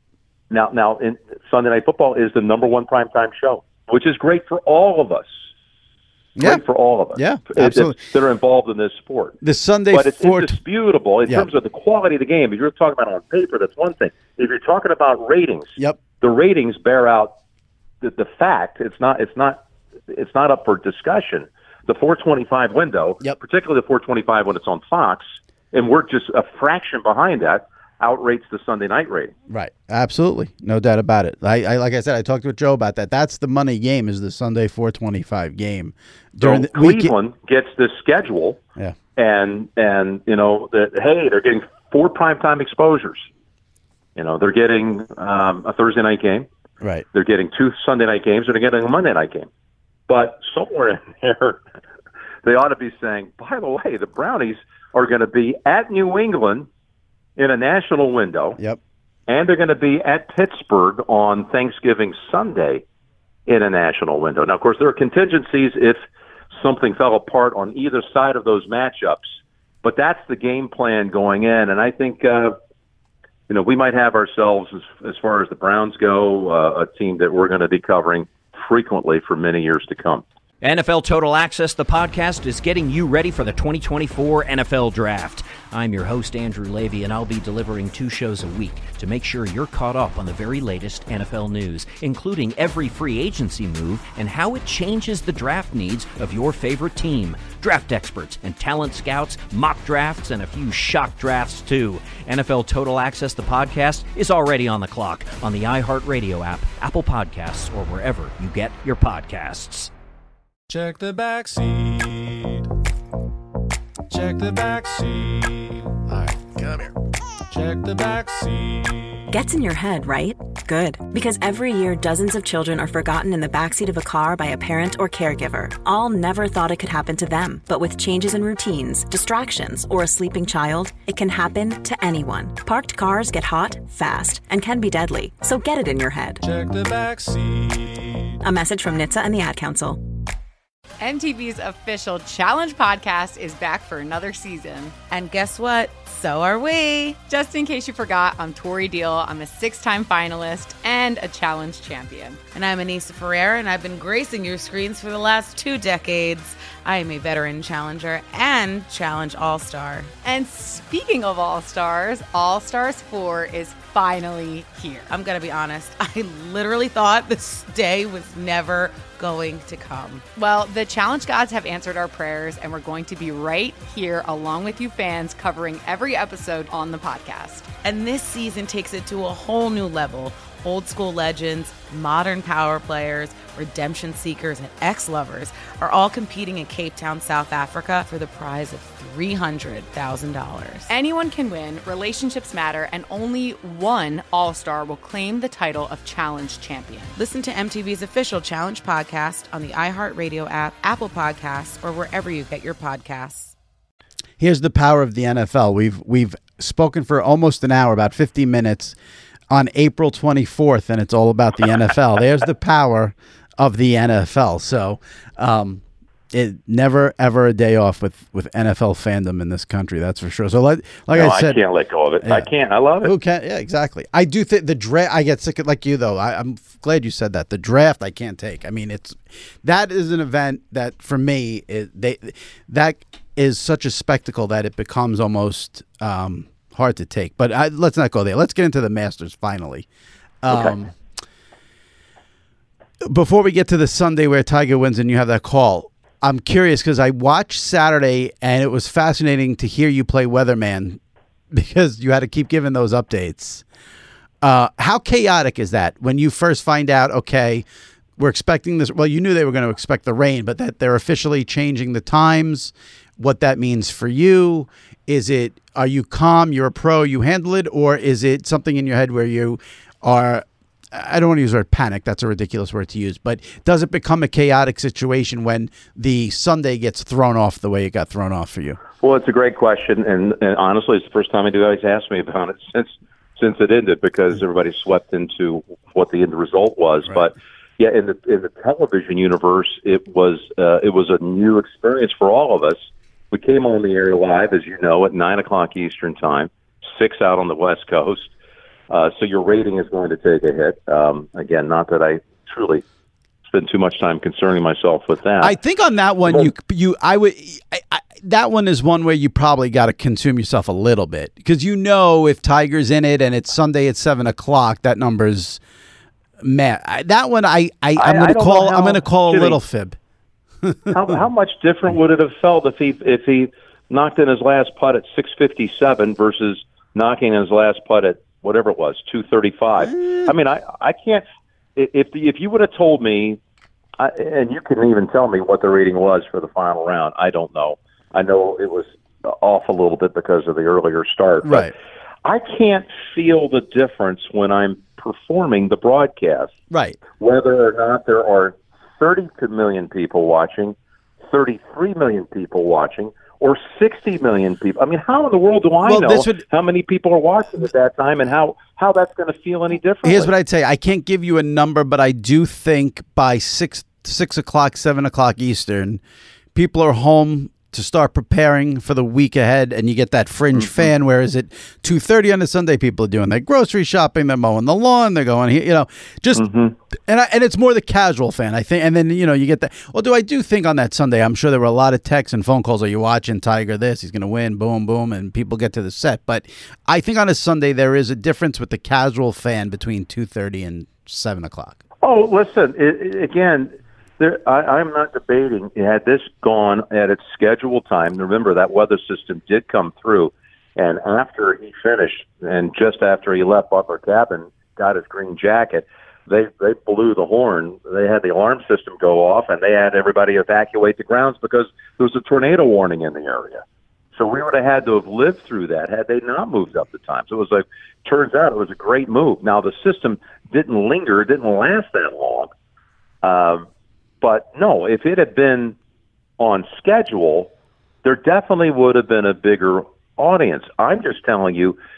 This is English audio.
now, now, in Sunday Night Football is the number one primetime show, which is great for all of us. Yeah. for all of us. Yeah, that- absolutely. that are involved in this sport. The Sunday But it's four. indisputable in Yeah. terms of the quality of the game. If you're talking about on paper, that's one thing. If you're talking about ratings, Yep. the ratings bear out the, the fact. It's not. It's not. It's not up for discussion. The 425 window, Yep. particularly the 425 when it's on Fox, and we're just a fraction behind that, outrates the Sunday night rating. Right. Absolutely. No doubt about it. I, I like I said, I talked with Joe about that. That's the money game. Is the Sunday 425 game during so the. Cleveland gets this schedule, Yeah. and and you know that hey, they're getting four primetime exposures. You know, they're getting um, a Thursday night game, Right. they're getting two Sunday night games, and they're getting a Monday night game. But somewhere in there, they ought to be saying, by the way, the Brownies are going to be at New England in a national window, Yep. and they're going to be at Pittsburgh on Thanksgiving Sunday in a national window. Now, of course, there are contingencies if something fell apart on either side of those matchups, but that's the game plan going in. And I think, uh, you know, we might have ourselves, as, as far as the Browns go, uh, a team that we're going to be covering frequently for many years to come. NFL Total Access, the podcast, is getting you ready for the 2024 NFL Draft. I'm your host, Andrew Levy, and I'll be delivering two shows a week to make sure you're caught up on the very latest NFL news, including every free agency move and how it changes the draft needs of your favorite team. Draft experts and talent scouts, mock drafts, and a few shock drafts, too. NFL Total Access, the podcast, is already on the clock on the iHeartRadio app, Apple Podcasts, or wherever you get your podcasts. Check the back seat. Check the back seat. All right, come here. Check the back seat. Gets in your head, right? Good. Because every year, dozens of children are forgotten in the backseat of a car by a parent or caregiver. All never thought it could happen to them. But with changes in routines, distractions, or a sleeping child, it can happen to anyone. Parked cars get hot, fast, and can be deadly. So get it in your head. Check the back seat. A message from NHTSA and the Ad Council. MTV's official Challenge podcast is back for another season. And guess what? So are we. Just in case you forgot, I'm Tori Deal. I'm a six time finalist and a challenge champion. And I'm Aneesa Ferreira, and I've been gracing your screens for the last two decades. I am a veteran challenger and challenge all star. And speaking of All Stars, All Stars 4 is finally here. I'm going to be honest, I literally thought this day was never going to come. Well, the challenge gods have answered our prayers, and we're going to be right here along with you fans covering every episode on the podcast. And this season takes it to a whole new level. Old school legends, modern power players, redemption seekers, and ex lovers are all competing in Cape Town, South Africa for the prize of $300,000. Anyone can win, relationships matter, and only one All Star will claim the title of Challenge Champion. Listen to MTV's official Challenge podcast on the iHeartRadio app, Apple Podcasts, or wherever you get your podcasts. Here's the power of the NFL. We've we've spoken for almost an hour, about 50 minutes on April 24th, and it's all about the NFL. There's the power of the NFL. So, um, it never ever a day off with with NFL fandom in this country. That's for sure. So, like, like No, I said, can't let go of it. I can't. I love it. Who can't? Yeah, exactly. I do think the draft. I get sick of like you though. I, I'm glad you said that. The draft I can't take. I mean, it's that is an event that for me it, they that is such a spectacle that it becomes almost um, hard to take. But I, let's not go there. Let's get into the Masters finally. Um, Before we get to the Sunday where Tiger wins and you have that call, I'm curious because I watched Saturday and it was fascinating to hear you play weatherman because you had to keep giving those updates. Uh, how chaotic is that when you first find out? Okay, we're expecting this. Well, you knew they were going to expect the rain, but that they're officially changing the times. What that means for you? Is it? Are you calm? You're a pro. You handle it, or is it something in your head where you are? I don't want to use the word panic. That's a ridiculous word to use. But does it become a chaotic situation when the Sunday gets thrown off the way it got thrown off for you? Well, it's a great question, and, and honestly, it's the first time anybody's asked me about it since since it ended because everybody swept into what the end result was. But yeah, in the in the television universe, it was uh, it was a new experience for all of us. We came on the air live, as you know, at nine o'clock Eastern time, six out on the West Coast. Uh, so your rating is going to take a hit. Um, again, not that I truly spend too much time concerning myself with that. I think on that one, you you I would I, I, that one is one where you probably got to consume yourself a little bit because you know if Tiger's in it and it's Sunday at seven o'clock, that number's man. I, that one I, I I'm gonna call I'm gonna call a little fib. How, how much different would it have felt if he if he knocked in his last putt at 657 versus knocking in his last putt at whatever it was 235 i mean i i can't if the, if you would have told me I, and you couldn't even tell me what the rating was for the final round i don't know i know it was off a little bit because of the earlier start Right. i can't feel the difference when i'm performing the broadcast Right. whether or not there are 32 million people watching, 33 million people watching, or 60 million people. I mean, how in the world do I Well, know would- how many people are watching at that time and how, how that's going to feel any different? Here's what I'd say. I can't give you a number, but I do think by six six o'clock, seven o'clock Eastern, people are home to start preparing for the week ahead, and you get that fringe Mm-hmm. fan. Whereas at two thirty on a Sunday, people are doing their grocery shopping, they're mowing the lawn, they're going here, you know, just Mm-hmm. and I, and it's more the casual fan, I think. And then you know you get that. Well, do I do think on that Sunday? I'm sure there were a lot of texts and phone calls. Are you watching Tiger? This he's going to win. Boom, boom, and people get to the set. But I think on a Sunday there is a difference with the casual fan between two thirty and seven o'clock. Oh, listen, it, it- again, there, I, I'm not debating. Had this gone at its scheduled time, remember that weather system did come through, and after he finished, and just after he left Butler Cabin, got his green jacket, they they blew the horn. They had the alarm system go off, and they had everybody evacuate the grounds because there was a tornado warning in the area. So we would have had to have lived through that had they not moved up the time. So it was like, turns out it was a great move. Now the system didn't linger, didn't last that long. Um, but no, if it had been on schedule, there definitely would have been a bigger audience. I'm just telling you,